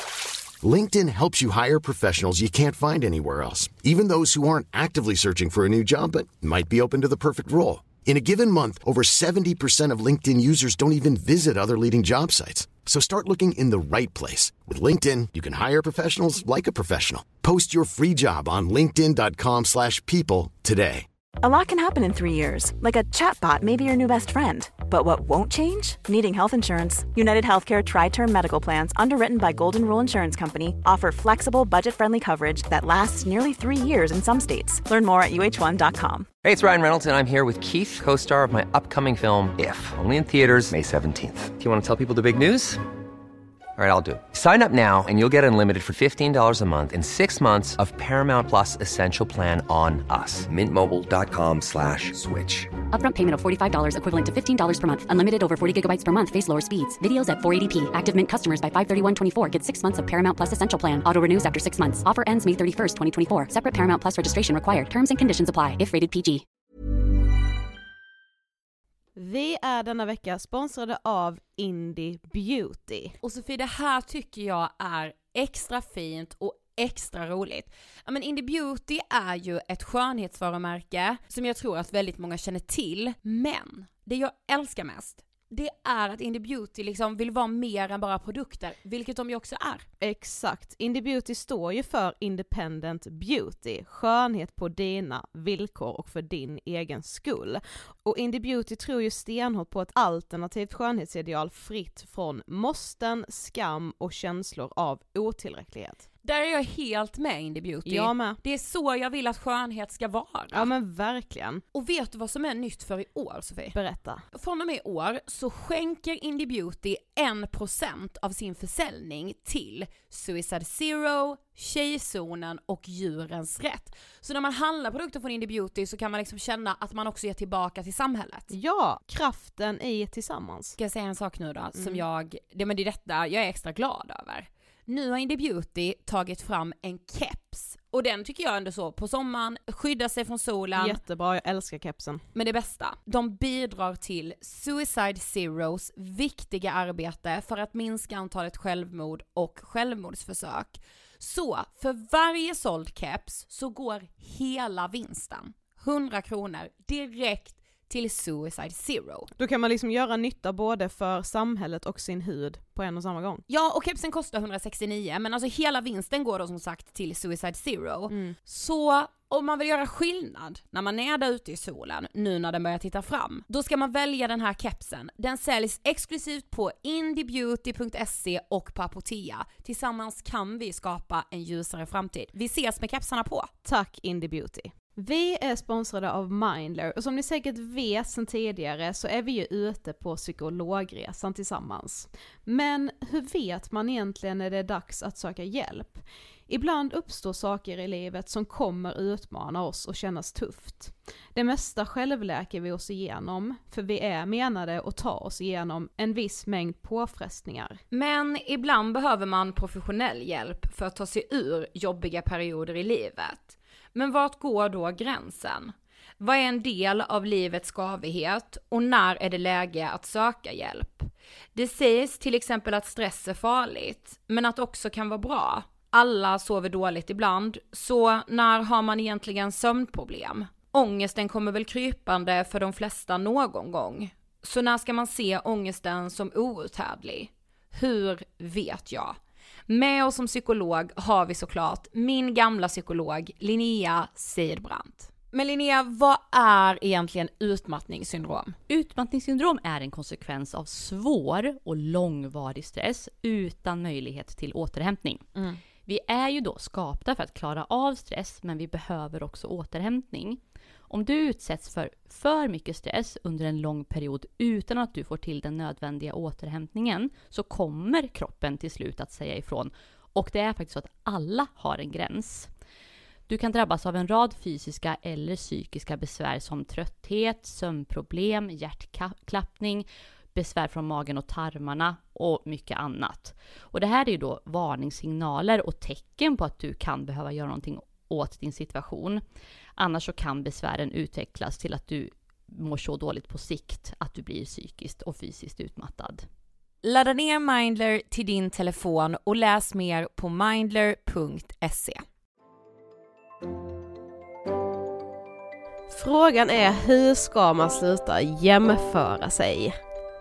LinkedIn helps you hire professionals you can't find anywhere else, even those who aren't actively searching for a new job but might be open to the perfect role. In a given month, over 70% of LinkedIn users don't even visit other leading job sites. So start looking in the right place. With LinkedIn, you can hire professionals like a professional. Post your free job on linkedin.com slash people today. A lot can happen in three years, like a chatbot may be your new best friend. But what won't change? Needing health insurance. United Healthcare Tri Term Medical Plans, underwritten by Golden Rule Insurance Company, offer flexible, budget friendly coverage that lasts nearly three years in some states. Learn more at uh1.com. Hey, it's Ryan Reynolds, and I'm here with Keith, co star of my upcoming film, If, only in theaters, May 17th. Do you want to tell people the big news? All right, I'll do it. Sign up now and you'll get unlimited for $15 a month in six months of Paramount Plus Essential Plan on us. Mintmobile.com slash switch. Upfront payment of $45 equivalent to $15 per month. Unlimited over 40 gigabytes per month. Face lower speeds. Videos at 480p. Active Mint customers by 531.24 get six months of Paramount Plus Essential Plan. Auto renews after six months. Offer ends May 31st, 2024. Separate Paramount Plus registration required. Terms and conditions apply if rated PG. Vi är denna vecka sponsrade av Indie Beauty. Och Sofie, det här tycker jag är extra fint och extra roligt. Ja men Indie Beauty är ju ett skönhetsvarumärke som jag tror att väldigt många känner till, men det jag älskar mest det är att Indie Beauty liksom vill vara mer än bara produkter, vilket de ju också är. Exakt. Indie Beauty står ju för Independent Beauty, skönhet på dina villkor och för din egen skull. Och Indie Beauty tror ju stenhårt på ett alternativt skönhetsideal fritt från måsten, skam och känslor av otillräcklighet. Där är jag helt med Indie Beauty. Jag med. Det är så jag vill att skönhet ska vara. Ja men verkligen. Och vet du vad som är nytt för i år Sofie? Berätta. Från och med i år så skänker Indie Beauty 1% av sin försäljning till Suicide Zero, Tjejzonen och Djurens Rätt. Så när man handlar produkter från Indie Beauty så kan man liksom känna att man också ger tillbaka till samhället. Ja, kraften i tillsammans. Ska jag säga en sak nu då, som Mm. jag, det, men det är detta jag är extra glad över. Nu har Indie Beauty tagit fram en keps och den tycker jag ändå så på sommaren, skydda sig från solen, Jättebra, jag älskar kepsen. men det bästa, de bidrar till Suicide Zeros viktiga arbete för att minska antalet självmord och självmordsförsök. Så för varje såld keps så går hela vinsten, 100 kronor, direkt till Suicide Zero. Då kan man liksom göra nytta både för samhället och sin hud på en och samma gång. Ja, och kepsen kostar 169, men alltså hela vinsten går då som sagt till Suicide Zero. Så om man vill göra skillnad när man är där ute i solen, nu när den börjar titta fram, då ska man välja den här kepsen. Den säljs exklusivt på indiebeauty.se och på Apotea. Tillsammans kan vi skapa en ljusare framtid. Vi ses med kepsarna på! Tack Indie Beauty. Vi är sponsrade av Mindler och som ni säkert vet sedan tidigare så är vi ju ute på psykologresan tillsammans. Men hur vet man egentligen när det är dags att söka hjälp? Ibland uppstår saker i livet som kommer utmana oss och kännas tufft. Det mesta självläker vi oss igenom, för vi är menade att ta oss igenom en viss mängd påfrestningar. Men ibland behöver man professionell hjälp för att ta sig ur jobbiga perioder i livet. Men vart går då gränsen? Vad är en del av livets skavighet och när är det läge att söka hjälp? Det sägs till exempel att stress är farligt, men att det också kan vara bra. Alla sover dåligt ibland, så när har man egentligen sömnproblem? Ångesten kommer väl krypande för de flesta någon gång. Så när ska man se ångesten som outhärdlig? Hur vet jag? Med oss som psykolog har vi såklart min gamla psykolog Linnea Seidbrant. Men Linnea, vad är egentligen utmattningssyndrom? Utmattningssyndrom är en konsekvens av svår och långvarig stress utan möjlighet till återhämtning. Vi är ju då skapta för att klara av stress, men vi behöver också återhämtning. Om du utsätts för för mycket stress under en lång period utan att du får till den nödvändiga återhämtningen så kommer kroppen till slut att säga ifrån. Och det är faktiskt så att alla har en gräns. Du kan drabbas av en rad fysiska eller psykiska besvär som trötthet, sömnproblem, hjärtklappning, besvär från magen och tarmarna och mycket annat. Och det här är ju då varningssignaler och tecken på att du kan behöva göra någonting åt din situation. Annars så kan besvären utvecklas till att du mår så dåligt på sikt att du blir psykiskt och fysiskt utmattad. Ladda ner Mindler till din telefon och läs mer på mindler.se. Frågan är hur ska man sluta jämföra sig?